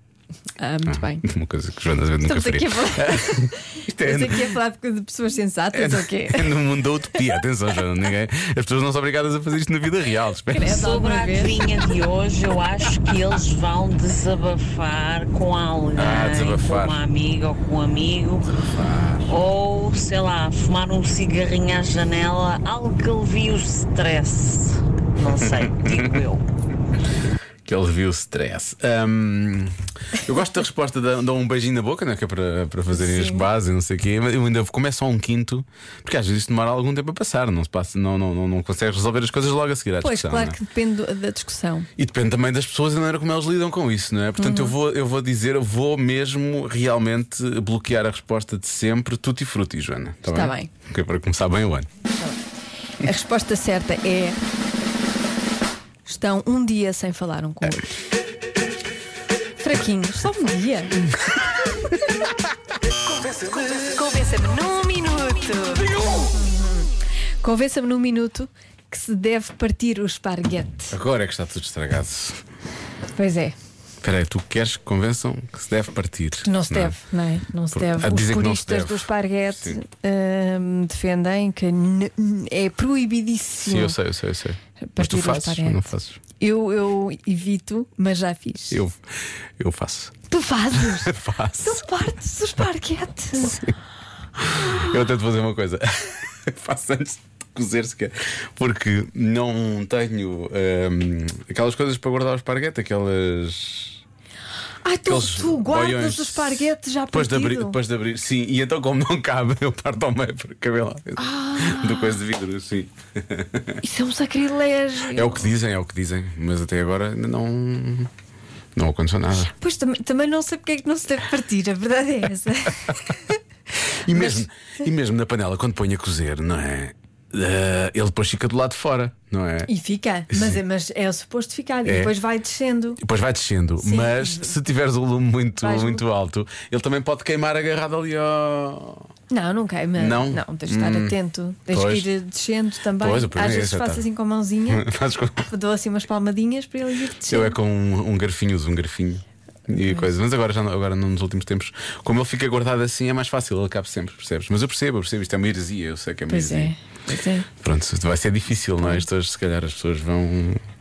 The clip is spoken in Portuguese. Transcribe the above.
Ah, muito bem. Uma coisa que Joana Azevedo nunca Estamos aqui faria. a falar, Isto é- estamos aqui a falar de pessoas sensatas ou quê? é no mundo da utopia, atenção, Joana. Ninguém, as pessoas não são obrigadas a fazer isto na vida real. Espera. Credo, Sobre É alguma a vez? adivinha de hoje, eu acho que eles vão desabafar com alguém, Ah, desabafar. com uma amiga ou com um amigo, ou sei lá, fumar um cigarrinho à janela, algo que alivie o stress. Não sei, digo eu. Que ele viu o stress. Ahm, eu gosto da resposta da, dá um beijinho na boca, não é? Que é para, para fazerem as Sim. bases, não sei o quê. Mas eu ainda começo só um quinto, porque às vezes isto demora algum tempo a passar, não, se passa, não, não, não, não consegues resolver as coisas logo a seguir à Pois, discussão, claro não é? que depende do- da discussão. E depende também das pessoas e da maneira como elas lidam com isso, não é? Portanto, Uhum. eu, vou, eu vou dizer, eu vou mesmo realmente bloquear a resposta de sempre, tutti frutti, Joana. Está, Está bem? Ok, para começar bem o ano. A resposta certa é. Estão um dia sem falar um com o outro. Fraquinhos, só um dia. Convença-me num minuto. Convença-me num minuto que se deve partir o esparguete. Agora é que está tudo estragado. Pois é, Espera aí, tu queres que convençam que se deve partir? que não se é? deve, não é? Não se Por- deve. a Os dizer que não se puristas deve. do esparguete Sim. hum, defendem que n- n- é proibidíssimo. Sim, eu sei, eu sei, eu sei. Mas Partir tu o fazes ou esparguete. não fazes? Eu, eu evito, mas já fiz. Eu, eu faço. Tu fazes? Faço. tu partes o esparguete. Eu tento fazer uma coisa. faço antes de cozer sequer. Porque não tenho hum, aquelas coisas para guardar o esparguete, aquelas. Ai, tu, aqueles tu guardas boiões. o esparguete já depois de, abrir, partido? depois de abrir, sim. E então, como não cabe, eu parto ao meio para caber lá. Ah. Do coisa de vidro, sim. Isso é um sacrilégio. É o que dizem, é o que dizem. Mas até agora ainda não. Não aconteceu nada. Pois tam- também não sei porque é que não se deve partir, a verdade é essa. E mesmo, e mesmo na panela, quando põe a cozer, não é? Eh, ele depois fica do lado de fora, não é? E fica, mas é, mas é suposto ficar, e É. depois vai descendo. Depois vai descendo, Sim. mas se tiveres o lume muito, Vais- muito alto, ele também pode queimar agarrado ali ao. Não, não queima. Não? não tens de estar Hum, atento. Tens pois. que ir descendo também. Pois, o problema Às é vezes esse, faço tá. assim com a mãozinha, Fazes com- dou assim umas palmadinhas para ele ir Eu descendo. é com um, um garfinho, uso um garfinho. E coisa. Mas agora, já, não- agora não, nos últimos tempos, como ele fica guardado assim, é mais fácil, ele cabe sempre, percebes? Mas eu percebo, eu percebo, isto é uma heresia, eu sei que é uma Pois heresia. é, pois é. Pronto, vai ser difícil, não é? Isto hoje, se calhar, as pessoas vão.